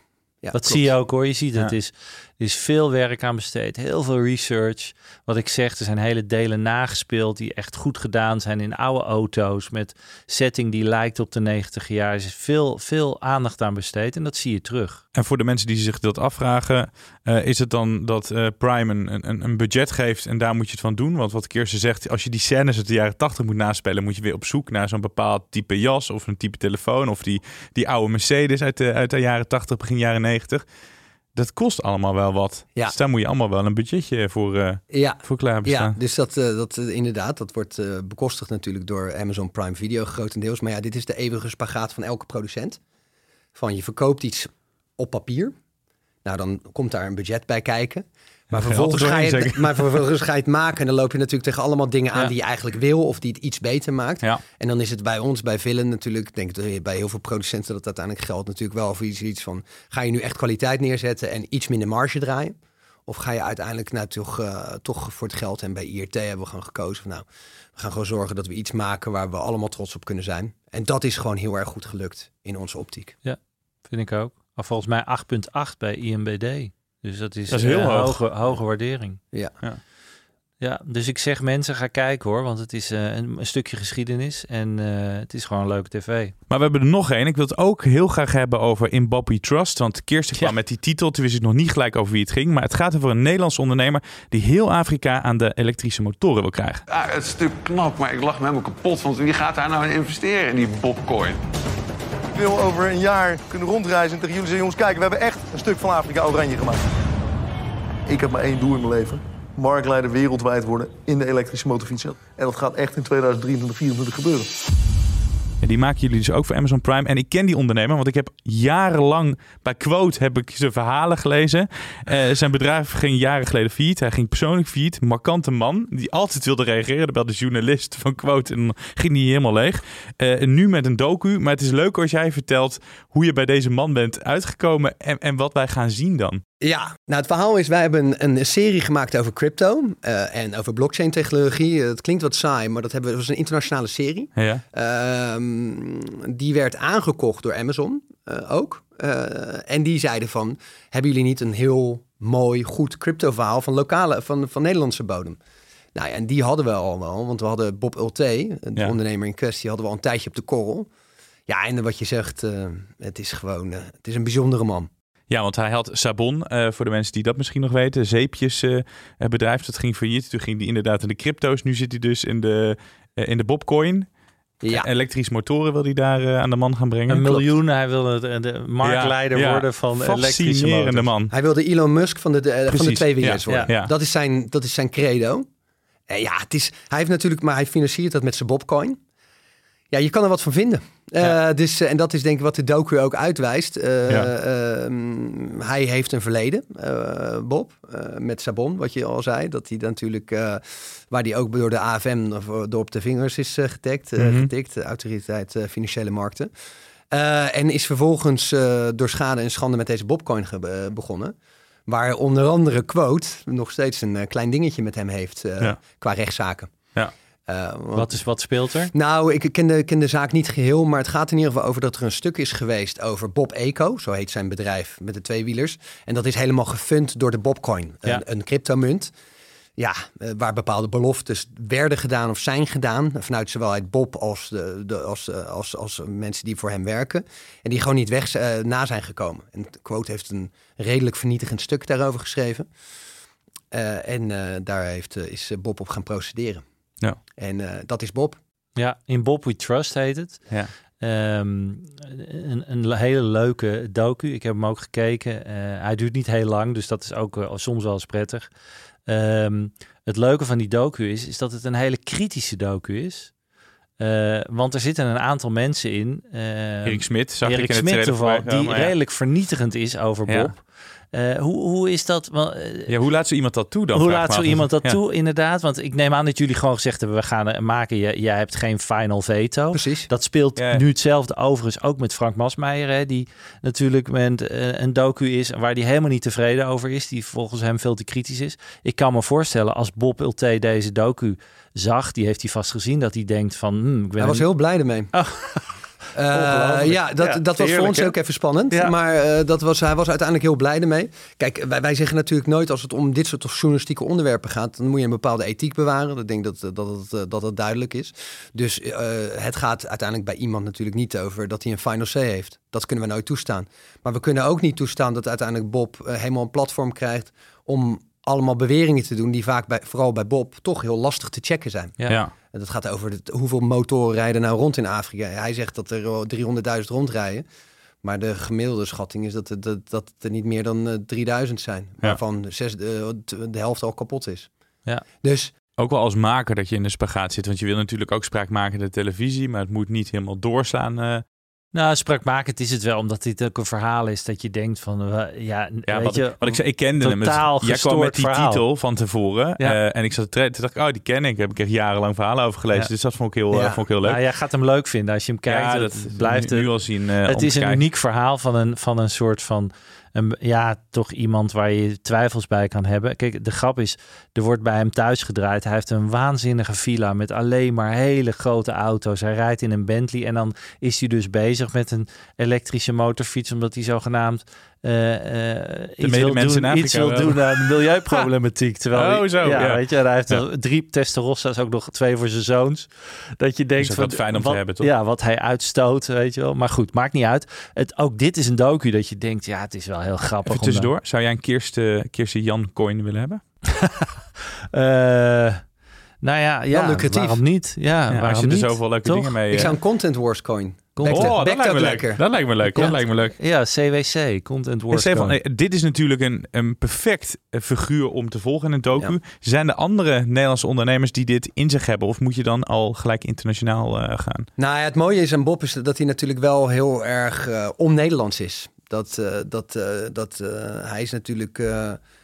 dat klopt. zie je ook hoor. Je ziet het. Ja. is, er is veel werk aan besteed. Heel veel research. Wat ik zeg, er zijn hele delen nagespeeld die echt goed gedaan zijn in oude auto's. Met setting die lijkt op de 90 jaar. Er is veel, veel aandacht aan besteed en dat zie je terug. En voor de mensen die zich dat afvragen, eh, is het dan dat eh, Prime een, een, een budget geeft en daar moet je het van doen? Want wat Kirsten zegt, als je die scènes uit de jaren 80 moet naspelen, moet je weer op zoek naar zo'n bepaald type jas of een type telefoon of die, die oude Mercedes uit uit de jaren 80, begin jaren 90. Dat kost allemaal wel wat. Ja. Dus daar moet je allemaal wel een budgetje voor, eh Ja, voor klaar Ja, dus dat, eh, dat eh, inderdaad, dat wordt bekostigd natuurlijk door Amazon Prime Video grotendeels. Maar ja, dit is de eeuwige spagaat van elke producent. Van je verkoopt iets op papier. Nou, dan komt daar een budget bij kijken. Maar vervolgens, er ga je, het- zeker. maar vervolgens ga je het maken en dan loop je natuurlijk tegen allemaal dingen aan Ja. die je eigenlijk wil of die het iets beter maakt. Ja. En dan is het bij ons, bij Villen natuurlijk, ik denk dat bij heel veel producenten dat uiteindelijk geldt natuurlijk wel voor iets, iets van, ga je nu echt kwaliteit neerzetten en iets minder marge draaien? Of ga je uiteindelijk nou toch, eh, toch voor het geld en bij IRT hebben we gewoon gekozen van nou, we gaan gewoon zorgen dat we iets maken waar we allemaal trots op kunnen zijn. En dat is gewoon heel erg goed gelukt in onze optiek. Vind ik ook. Maar volgens mij 8,8 bij IMBD. Dus dat is, Dat is heel eh, hoog. Hoge, hoge waardering. Ja. Ja. Ja, dus ik zeg mensen, ga kijken hoor. Want het is eh, een, een stukje geschiedenis. En eh, het is gewoon een leuke tv. Maar we hebben er nog één. Ik wil het ook heel graag hebben over In Bobby Trust. Want Kirsten kwam Ja. met die titel. Toen wist ik nog niet gelijk over wie het ging. Maar het gaat over een Nederlandse ondernemer die heel Afrika aan de elektrische motoren wil krijgen. Ja, het is natuurlijk knap, maar ik lach me helemaal kapot. Want wie gaat daar nou in investeren in die Bobcoin? Wil over een jaar kunnen rondreizen en tegen jullie zeggen... jongens, kijk, we hebben echt een stuk van Afrika oranje gemaakt. Ik heb maar één doel in mijn leven. Marktleider wereldwijd worden in de elektrische motorfietsen. En dat gaat echt in 2023, 2024 gebeuren. En die maken jullie dus ook voor Amazon Prime. En ik ken die ondernemer, want ik heb jarenlang bij Quote heb ik zijn verhalen gelezen. Eh, zijn bedrijf ging jaren geleden failliet. Hij ging persoonlijk failliet. Markante man, die altijd wilde reageren. Belde de journalist van Quote en ging die helemaal leeg. Eh, nu met een docu. Maar het is leuk als jij vertelt hoe je bij deze man bent uitgekomen en, en wat wij gaan zien dan. Ja, nou het verhaal is, wij hebben een, een serie gemaakt over crypto uh, en over blockchain technologie. Het klinkt wat saai, maar dat, hebben, dat was een internationale serie. Ja. Uh, die werd aangekocht door Amazon uh, ook. En die zeiden van, hebben jullie niet een heel mooi, goed crypto verhaal van, lokale, van, van Nederlandse bodem? Nou ja, en die hadden we al wel, want we hadden Bob Ulte, de Ja. ondernemer in kwestie, hadden we al een tijdje op de korrel. Ja, en wat je zegt, het is gewoon, het is een bijzondere man. Ja, want hij had Sabon, uh, voor de mensen die dat misschien nog weten, zeepjes uh, bedrijf, dat ging failliet. Toen ging hij inderdaad in de crypto's. Nu zit hij dus in de, uh, in de Bobcoin. Ja. Elektrische motoren wil hij daar aan de man gaan brengen. Een miljoen, hij wil de, de marktleider ja, ja. worden van elektrische motors. man. Hij wilde Elon Musk van de, de van de tweewielers ja, worden. ja. Dat, is zijn, dat is zijn credo. En ja, het is, hij heeft natuurlijk, maar hij financiert dat met zijn Bobcoin. Ja, je kan er wat van vinden. Ja. Uh, dus, uh, en dat is denk ik wat de docu ook uitwijst. Uh, ja. hij heeft een verleden, eh, Bob, met Sabon, wat je al zei. Dat hij natuurlijk, waar hij ook door de AFM door op de vingers is getikt, mm -hmm. getikt de Autoriteit Financiële Markten. en is vervolgens door schade en schande met deze Bobcoin begonnen. Waar onder andere Quote nog steeds een klein dingetje met hem heeft ja. qua rechtszaken. Ja. Uh, want, wat, is, wat speelt er? Nou, ik ken de, ken de zaak niet geheel, maar het gaat in ieder geval over dat er een stuk is geweest over Bob Eco, zo heet zijn bedrijf met de tweewielers. En dat is helemaal gefund door de Bobcoin, ja. een, een cryptomunt. Ja, uh, waar bepaalde beloftes werden gedaan of zijn gedaan. Vanuit zowel uit Bob als, de, de, als, uh, als, als mensen die voor hem werken. En die gewoon niet weg uh, na zijn gekomen. En Quote heeft een redelijk vernietigend stuk daarover geschreven. en daar heeft, is Bob op gaan procederen. Ja. En uh, dat is Bob. Ja, in Bob We Trust heet het. Ja. Um, een, een, hele leuke docu. Ik heb hem ook gekeken. Uh, hij duurt niet heel lang, dus dat is ook uh, soms wel eens prettig. Um, het leuke van die docu is, is dat het een hele kritische docu is. Uh, want er zitten een aantal mensen in. Uh, Erik Smit, zag Erik ik in Smit het die ja. redelijk vernietigend is over Ja. Uh, hoe, hoe is dat? Uh, Ja, hoe laat zo iemand dat toe dan? hoe laat zo iemand dat Ja. toe, inderdaad? Want ik neem aan dat jullie gewoon gezegd hebben... we gaan maken, jij, jij hebt geen final veto. Precies. Dat speelt Ja, nu hetzelfde overigens ook met Frank Masmeijer... Hè, die natuurlijk met uh, een docu is... waar hij helemaal niet tevreden over is... die volgens hem veel te kritisch is. Ik kan me voorstellen, als Bob Ulte deze docu zag... die heeft hij vast gezien, dat hij denkt van... Hmm, ik ben Hij was een- heel blij ermee. Oh. Uh, ja, dat, Ja, dat was voor ons ook even spannend. Ja. Maar uh, dat was, hij was uiteindelijk heel blij ermee. Kijk, wij, wij zeggen natuurlijk nooit als het om dit soort journalistieke onderwerpen gaat... dan moet je een bepaalde ethiek bewaren. Ik denk dat, dat, het, uh, dat het duidelijk is. Dus uh, het gaat uiteindelijk bij iemand natuurlijk niet over dat hij een final say heeft. Dat kunnen we nooit toestaan. Maar we kunnen ook niet toestaan dat uiteindelijk Bob helemaal een platform krijgt... om allemaal beweringen te doen die vaak, bij, vooral bij Bob, toch heel lastig te checken zijn. Ja. Ja. En dat gaat over het, hoeveel motoren rijden nou rond in Afrika. Hij zegt dat er wel 300.000 rondrijden. Maar de gemiddelde schatting is dat, het, dat, dat er niet meer dan uh, 3000 zijn. Ja. Waarvan zes, uh, de helft al kapot is. Ja. Dus Ook wel als maker dat je in de spagaat zit. Want je wil natuurlijk ook spraak maken in de televisie. Maar het moet niet helemaal doorslaan. eh. Nou, spraakmakend is het wel, omdat dit ook een verhaal is dat je denkt van, uh, ja, Ja, weet wat, je, ik, wat ik zei, ik kende hem. totaal Het- Jij kwam met die verhaal. titel van tevoren. Ja. eh, en ik zat te toen dacht ik, oh, die ken ik. Daar heb ik echt jarenlang verhalen over gelezen. Ja. Dus dat vond ik heel, Ja. eh, vond ik heel leuk. Nou, jij gaat hem leuk vinden als je hem kijkt. ja, dat blijft nu, nu al zien. eh, het is een uniek verhaal van een, van een soort van, ja, toch iemand waar je twijfels bij kan hebben. Kijk, de grap is, er wordt bij hem thuis gedraaid. Hij heeft een waanzinnige villa met alleen maar hele grote auto's. Hij rijdt in een Bentley en dan is hij dus bezig met een elektrische motorfiets, omdat hij zogenaamd eh, eh, iets, wil doen, iets wil wel. doen aan milieuproblematiek. Terwijl Oh, hij- zo, ja. weet je, hij heeft er drie Testarossas, ook nog twee voor zijn zoons. Dat je denkt ook van wat fijn om te hebben, toch? Ja, wat hij uitstoot, weet je wel. Maar goed, maakt niet uit. Het, ook dit is een docu dat je denkt, ja, het is wel heel grappig. Even dan- tussendoor. Zou jij een Kirsten, Kirsten Jan coin willen hebben? Eh, nou ja, ja lucratief. waarom niet? Ja, Ja, waarom als je er niet? zoveel leuke Toch? dingen mee... ik eh, zou een Content Wars coin. Oh, oh, dat lijkt me leuk. lekker. Dat lijkt me leuk. Dat Ja. lijkt me leuk. Ja, CWC, Content Wars. Code. eh, dit is natuurlijk een, een perfect eh, figuur om te volgen in een docu. Ja. Zijn er andere Nederlandse ondernemers die dit in zich hebben? Of moet je dan al gelijk internationaal eh, gaan? Nou ja, het mooie is aan Bob is dat hij natuurlijk wel heel erg uh, on-Nederlands is. Dat, uh, dat, uh, dat hij is natuurlijk